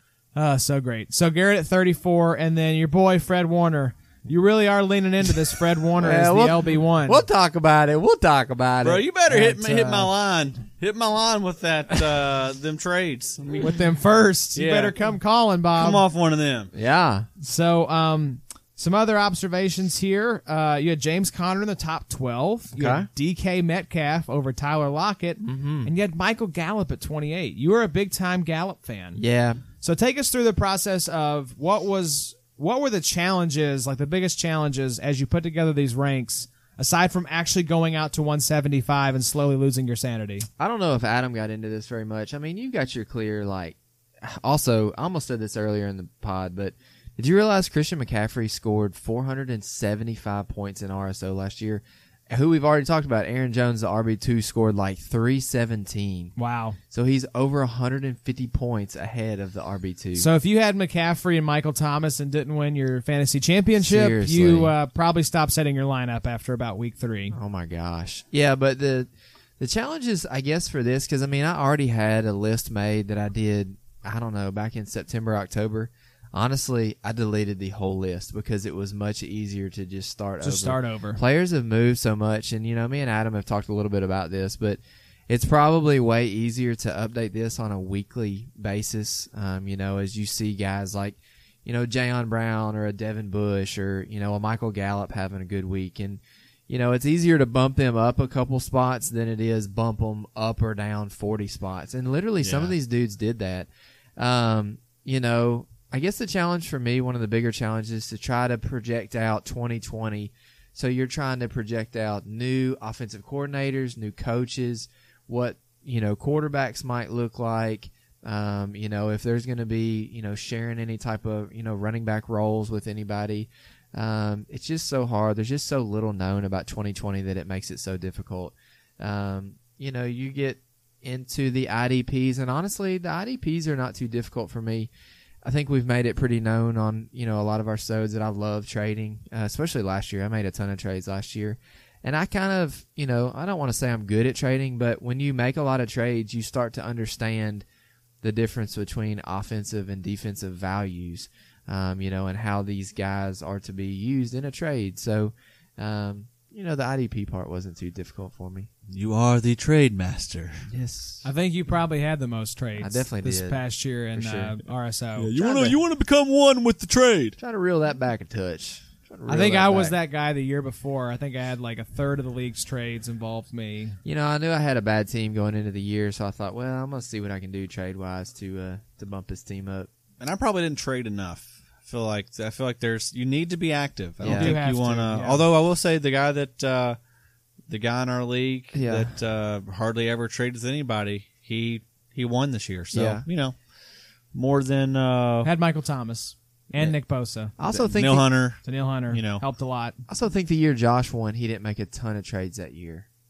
Oh, so great. So Garrett at 34, and then your boy Fred Warner. You really are leaning into this Fred Warner Yeah, as the we'll- LB1. We'll talk about it. We'll talk about Bro, it. you better hit That, my, hit my uh, line. Hit my line with that uh, them trades. I mean, With them first. You Yeah. better come calling, Bob. come off one of them. yeah. So, um, some other observations here. Uh, you had James Conner in the top 12. You Okay. had DK Metcalf over Tyler Lockett. And you had Michael Gallup at 28. You were a big time Gallup fan. Yeah. So take us through the process of what was what were the challenges, like the biggest challenges as you put together these ranks, aside from actually going out to 175 and slowly losing your sanity. I don't know if Adam got into this very much. I mean, you've got your clear, like, also, I almost said this earlier in the pod, but did you realize Christian McCaffrey scored 475 points in RSO last year? Who we've already talked about, Aaron Jones, the RB2, scored like 317. Wow. So he's over 150 points ahead of the RB2. So if you had McCaffrey and Michael Thomas and didn't win your fantasy championship, Seriously. you uh, probably stopped setting your lineup after about week three. Oh my gosh. Yeah, but the the challenge is, I guess, for this because I mean, I already had a list made that I did. I don't know, back in September, October. Honestly, I deleted the whole list because it was much easier to just start over. Just start over. Players have moved so much, and you know, me and Adam have talked a little bit about this, but it's probably way easier to update this on a weekly basis. Um, you know, as you see guys like, you know, Jayon Brown or a Devin Bush or you know a Michael Gallup having a good week, and you know it's easier to bump them up a couple spots than it is bump them up or down forty spots. And literally, some of these dudes did that. Um, you know, I guess the challenge for me, one of the bigger challenges, is to try to project out 2020 so you're trying to project out new offensive coordinators, new coaches, what you know quarterbacks might look like. Um, you know if there's going to be you know sharing any type of you know running back roles with anybody. Um, it's just so hard. There's just so little known about 2020 that it makes it so difficult. Um, you know you get into the IDPs, and honestly, the IDPs are not too difficult for me. I think we've made it pretty known on you know a lot of our sods that I love trading, uh, especially last year. I made a ton of trades last year, and I kind of you know I don't want to say I'm good at trading, but when you make a lot of trades, you start to understand the difference between offensive and defensive values, um, you know, and how these guys are to be used in a trade. So, um, you know, the IDP part wasn't too difficult for me. You are the trade master. Yes, I think you probably had the most trades I definitely this did. past year in For sure. uh, RSO. you want to you want to become one with the trade. try to reel that back a touch. Try to I reel think I was back. that guy the year before. I think I had like a third of the league's trades involved me. You know, I knew I had a bad team going into the year, so I thought, well, I'm gonna see what I can do trade wise to uh, to bump this team up. And I probably didn't trade enough. I feel like I feel like there's you need to be active. I don't Yeah. You think have you to, want to. yeah. Although I will say the guy that uh, the guy in our league Yeah. that uh, hardly ever trades with anybody, he He won this year, so Yeah. you know more than uh, Had Michael Thomas and Nick Bosa. I also think Neil the- Hunter. So Neil Hunter, You know. helped a lot. I also think the year Josh won, he didn't make a ton of trades that year.